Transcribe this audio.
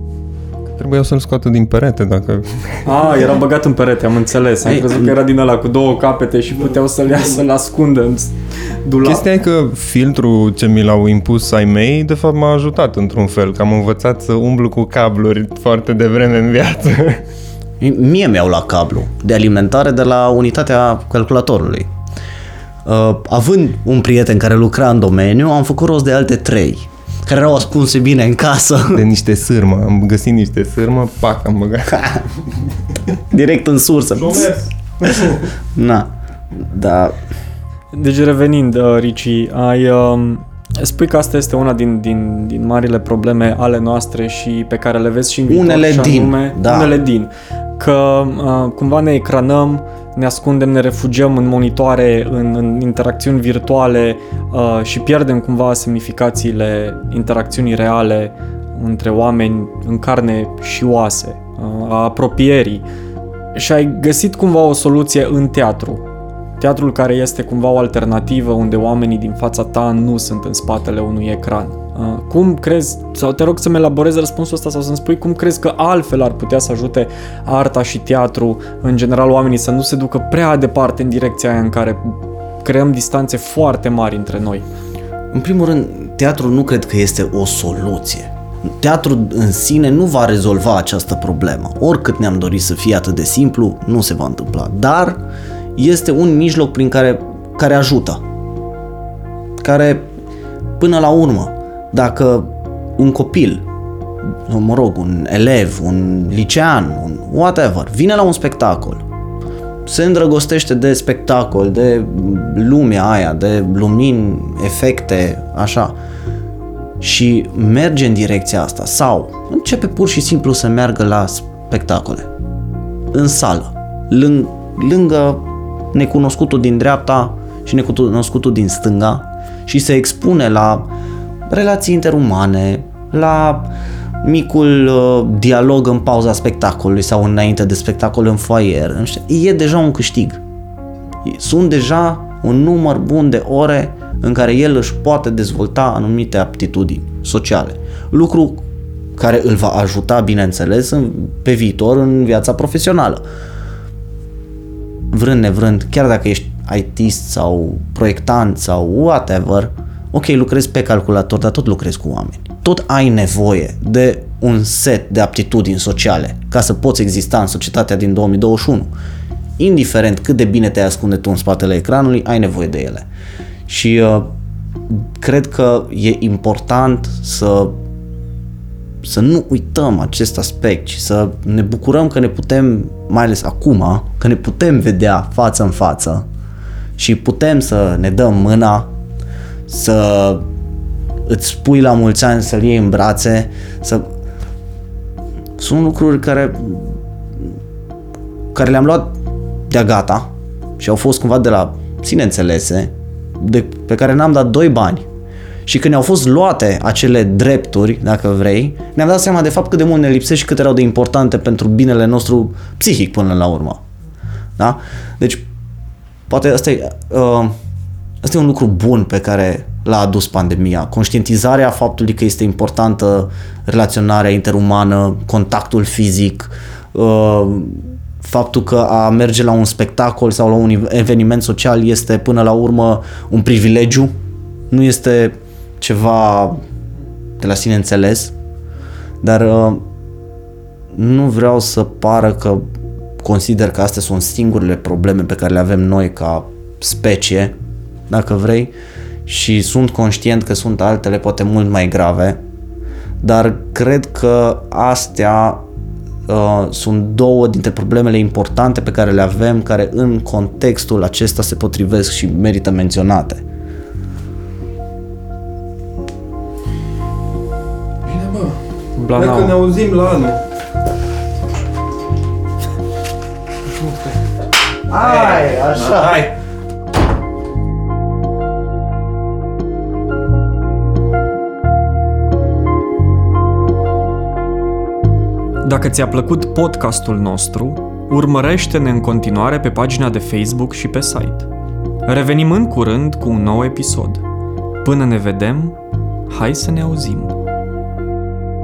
Trebuia să-l scoată din perete dacă... Ah, era băgat în perete, am înțeles. Am Ei, crezut că era din ăla cu două capete și puteau să-l ia să-l ascundă în dulap. Chestia e că filtrul ce mi l-au impus ai mei, de fapt m-a ajutat într-un fel, că am învățat să umblu cu cabluri foarte devreme în viață. Mie mi-au la cablu de alimentare de la unitatea calculatorului. Uh, având un prieten care lucra în domeniu, am făcut rost de alte trei, care erau ascunse bine în casă, De niște sârmă. Am găsit niște sârmă, pac, am băgat. direct în sursă. Na, da, Deci revenind, uh, Ricci, ai, um, spui că asta este una din, din, din marile probleme ale noastre și pe care le vezi și în viitor, Unele și din, anume, da. Unele din. Că uh, cumva ne ecranăm, ne ascundem, ne refugiem în monitoare, în, în interacțiuni virtuale uh, și pierdem cumva semnificațiile interacțiunii reale între oameni în carne și oase, uh, a apropierii. Și ai găsit cumva o soluție în teatru. Teatrul care este cumva o alternativă unde oamenii din fața ta nu sunt în spatele unui ecran. Uh, Cum crezi, sau te rog să-mi elaborezi răspunsul ăsta sau să-mi spui cum crezi că altfel ar putea să ajute arta și teatru, în general oamenii să nu se ducă prea departe în direcția aia în care creăm distanțe foarte mari între noi. În primul rând, teatrul nu cred că este o soluție. Teatrul în sine nu va rezolva această problemă. Oricât ne-am dorit să fie atât de simplu, nu se va întâmpla. Dar este un mijloc prin care, care ajută. Care, până la urmă, dacă un copil, mă rog, un elev, un licean, un whatever, vine la un spectacol, se îndrăgostește de spectacol, de lumea aia, de lumini, efecte, așa, și merge în direcția asta sau începe pur și simplu să meargă la spectacole, în sală, lâng, lângă necunoscutul din dreapta și necunoscutul din stânga și se expune la relații interumane, la micul uh, dialog în pauza spectacolului sau înainte de spectacol în foaier. Nu știu, E deja un câștig. Sunt deja un număr bun de ore în care el își poate dezvolta anumite aptitudini sociale. Lucru care îl va ajuta, bineînțeles, în, pe viitor în viața profesională. vrând nevrând, chiar dacă ești ITist sau proiectant sau whatever, ok, lucrezi pe calculator, dar tot lucrezi cu oameni. Tot ai nevoie de un set de aptitudini sociale ca să poți exista în societatea din 2021. Indiferent cât de bine te ascunde tu în spatele ecranului, ai nevoie de ele. Și uh, cred că e important să să nu uităm acest aspect și să ne bucurăm că ne putem, mai ales acum, că ne putem vedea față în față și putem să ne dăm mâna, să îți spui la mulți ani să-l iei în brațe, să... Sunt lucruri care care le-am luat de gata și au fost cumva de la sine înțelese, de, pe care n-am dat doi bani. Și când ne-au fost luate acele drepturi, dacă vrei, ne-am dat seama de fapt cât de mult ne lipsește și cât erau de importante pentru binele nostru psihic până la urmă. Da? Deci, poate asta e, uh, asta e un lucru bun pe care l-a adus pandemia. Conștientizarea faptului că este importantă relaționarea interumană, contactul fizic, uh, faptul că a merge la un spectacol sau la un eveniment social este până la urmă un privilegiu, nu este ceva de la sine înțeles, dar uh, nu vreau să pară că consider că astea sunt singurele probleme pe care le avem noi ca specie, dacă vrei, și sunt conștient că sunt altele poate mult mai grave, dar cred că astea uh, sunt două dintre problemele importante pe care le avem, care în contextul acesta se potrivesc și merită menționate. Bine, bă. Blanau. Dacă ne auzim la anul. Hai, așa! Hai! Dacă ți-a plăcut podcastul nostru, urmărește-ne în continuare pe pagina de Facebook și pe site. Revenim în curând cu un nou episod. Până ne vedem, hai să ne auzim!